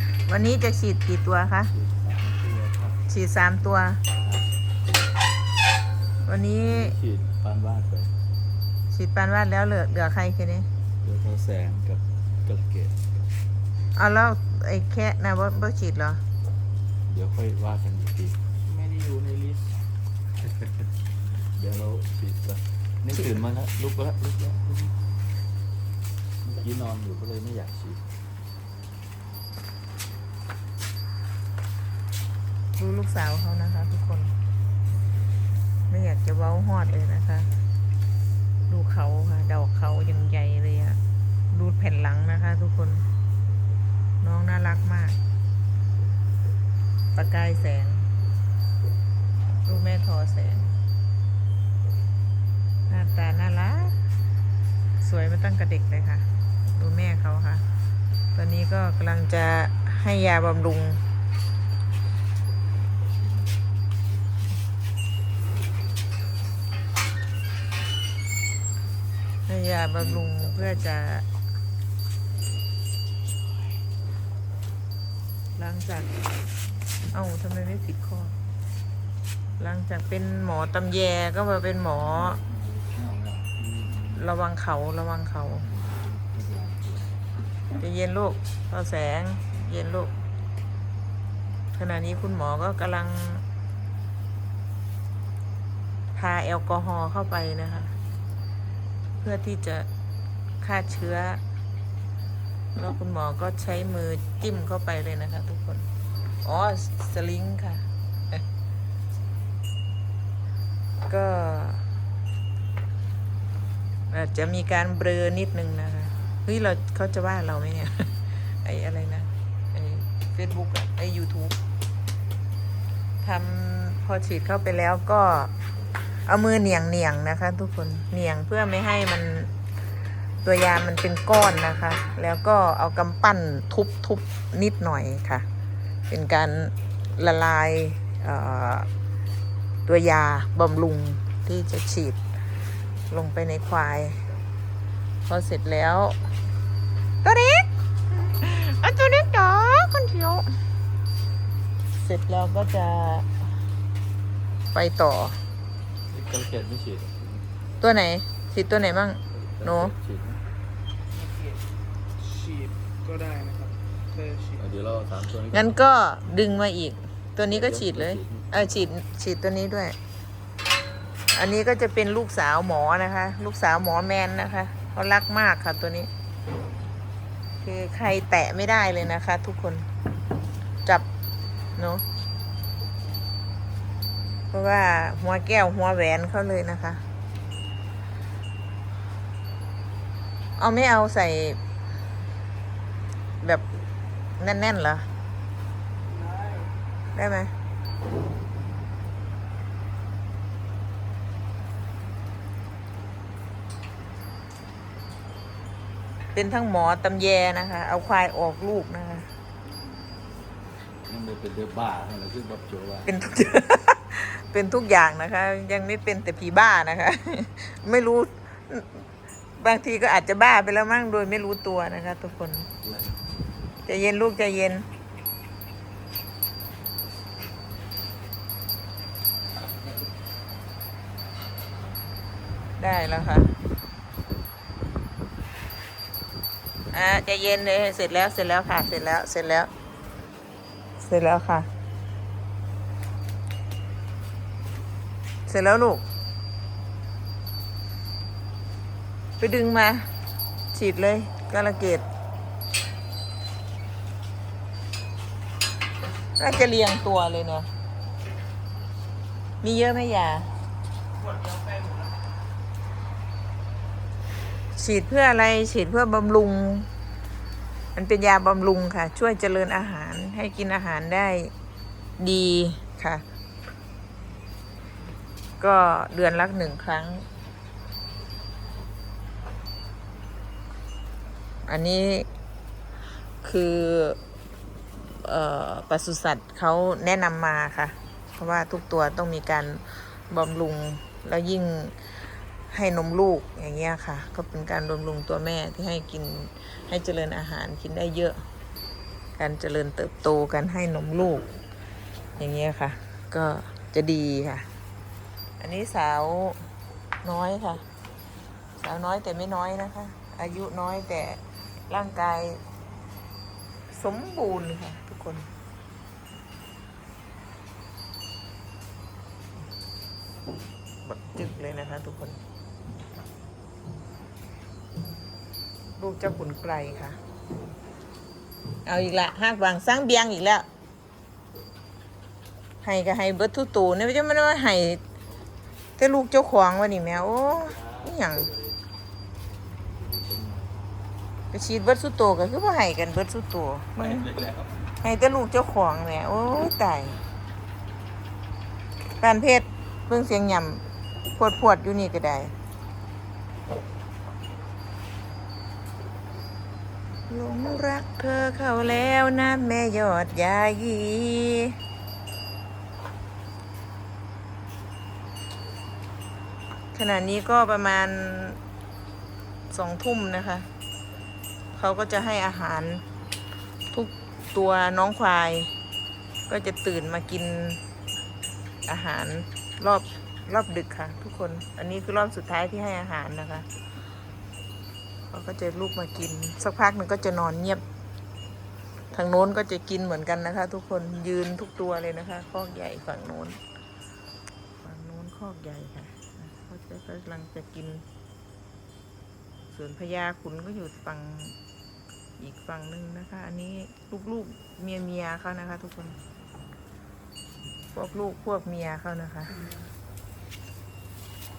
วันนี้จะฉีดกี่ตัวคะ ฉีดสามตัวครับฉีดสามตัว วันนี้ฉีดปานวาดไปฉีดปานวาดแล้วเหลือเหลือใครแค่นี้เดี๋ยวเขาแสงกับกระเกตเอาแล้วไอ้แค่นะว่าว่าฉีดเหรอ เดี๋ยวค่อยว่ากันอีกทีไม่ได้อยู่ในลิสต์เดี๋ยวเราฉีดก่อนนี่ตื่นมาแล้วลุกแล้วลุกแล้วลุกแล้วเมื่อกี้นอนอยู่ก็เลยไม่อยากฉีด ดูลูกสาวเขานะคะ ทุกคน ไม่อยากจะเว้าหอดเลยนะคะ ดูเขาค่ะดอกเขายังใหญ่เลยอะดูแผ่นหลังนะคะ ทุกคน น้องน่ารักมาก ประกายแสงลูกแม่ทอแสง หน้าตาน่ารัก สวยมาตั้งแต่เด็กเลยค่ะ ดูแม่เขาค่ะ ตอนนี้ก็กำลังจะให้ยาบำรุง ยาบำรุงเพื่อจะหลังจาก เอ้าทำไมไม่ผิดข้อหลังจากเป็นหมอตำแยก็มาเป็นหมอ ระวังเขาระวังเขาจะเย็นลูกพอแสง เย็นลูกขณะนี้คุณหมอก็กำลังทาแอลกอฮอล์เข้าไปนะคะ เพื่อที่จะฆ่าเชื้อ แล้วคุณหมอก็ใช้มือจิ้มเข้าไปเลยนะคะทุกคน อ๋อ สลิงค่ะ ก็อาจจะมีการเบลอนิดนึงนะคะ เฮ้ย เราเขาจะว่าเราไหมเนี่ย ไอ้อะไรนะ ไอ้เฟซบุ๊กไอ้ยูทูบทำพอฉีดเข้าไปแล้วก็ เอามือเหนียงเหนียงนะคะ ทุกคนเหนียงเพื่อไม่ให้มันตัวยามันเป็นก้อนนะคะ แล้วก็เอากำปั้นทุบทุบนิดหน่อยค่ะ เป็นการละลายตัวยาบำรุงที่จะฉีดลงไปในควาย พอเสร็จแล้ว ตัวเล็กอะตัวเล็กจ๋าคนเดียว เสร็จแล้วก็จะไปต่อ กระเกตไม่ฉีดตัวไหนฉีดตัวไหนบ้างหนูฉีดไหมฉีดก็ได้นะครับเธอฉีดเอาเดี๋ยวเราเอาสามตัวนี้งั้นก็ดึงมาอีก ตัวนี้ก็ฉีดเลยเออฉีดฉีดตัวนี้ด้วย อันนี้ก็จะเป็นลูกสาวหมอนะคะ ลูกสาวหมอแมนนะคะเขารักมากค่ะตัวนี้ คือใครแตะไม่ได้เลยนะคะ ทุกคนจับเนาะ เพราะว่าหัวแก้วหัวแหวนเขาเลยนะคะ เอาไม่เอาใส่ แบบแน่นๆเหรอ ได้ไหมเป็นทั้งหมอตำแยนะคะ เอาควายออกลูกนะคะยังไม่เป็นเดือบบ้าให้เราซึ่งแบบโจว่า เป็นทุกเเป็นทุกอย่างนะคะ ยังไม่เป็นแต่ผีบ้านะคะ ไม่รู้ บางทีก็อาจจะบ้าไปแล้วมั้งโดยไม่รู้ตัวนะคะ ทุกคนใจะเย็นลูกใจะเย็นได้แล้วค่ะ อ่าใจะเย็นเลย เสร็จแล้ว เสร็จแล้วค่ะ เสร็จแล้ว เสร็จแล้ว เสร็จแล้วค่ะ เสร็จแล้วลูก ไปดึงมา ฉีดเลยกาลเกตน่าจะเรียงตัวเลยเนาะมีเยอะไหมยาฉีดเพื่ออะไรฉีดเพื่อบำรุง มันเป็นยาบำรุงค่ะ ช่วยเจริญอาหารให้กินอาหารได้ดีค่ะ ก็เดือนละหนึ่งครั้ง อันนี้คือออปศุสัตว์เขาแนะนำมาค่ะ เพราะว่าทุกตัวต้องมีการบำรุงแล้วยิ่งให้นมลูกอย่างเงี้ยค่ะ ก็เป็นการบำรุงตัวแม่ที่ให้กินให้เจริญอาหารกินได้เยอะ การเจริญเติบโตการให้นมลูก อย่างเงี้ยค่ะ ก็จะดีค่ะ อันนี้สาวน้อยค่ะ สาวน้อยแต่ไม่น้อยนะคะ อายุน้อยแต่ร่างกาย สมบูรณ์ค่ะ ทุกคน บักจึกเลยนะคะ ทุกคน ลูกเจ้าขุนไกลค่ะ เอาอีกละห้ากวางสร้างเบียงอีกแล้วให้ก็ให้เบิดทุตูเนี่ยไม่ใช่มันว่าให้ แต่ลูกเจ้าของวะนี่แมวโอ้นี่หยังไปฉีดเบิดสุดโตวก็คือว่าให้กันเบิดสุดโตวมึงเล็กแล้วให้แต่ลูกเจ้าของแหละโอ้ยตายการเพศเบิ่งเสียงหย่ำพวดพวดๆอยู่นี่ก็ได้หลงรักเธอเข้าแล้วนะแม่ยอดยายี ขณะนี้ก็ประมาณสองทุ่มนะคะ เขาก็จะให้อาหารทุกตัวน้องควาย ก็จะตื่นมากินอาหารรอบรอบดึกค่ะ ทุกคน อันนี้คือรอบสุดท้ายที่ให้อาหารนะคะเขาก็จะลุกมากิน สักพักหนึ่งก็จะนอนเงียบ ทางโน้นก็จะกินเหมือนกันนะคะ ทุกคนยืนทุกตัวเลยนะคะ คอกใหญ่ฝั่งโน้นฝั่งโน้นคอกใหญ่ค่ะ กำลังจะกิน ส่วนพญาขุนก็อยู่ฝั่งอีกฝั่งหนึ่งนะคะ อันนี้ลูกๆเมียเมียเขานะคะ ทุกคน พวกลูกพวกเมียเขานะคะ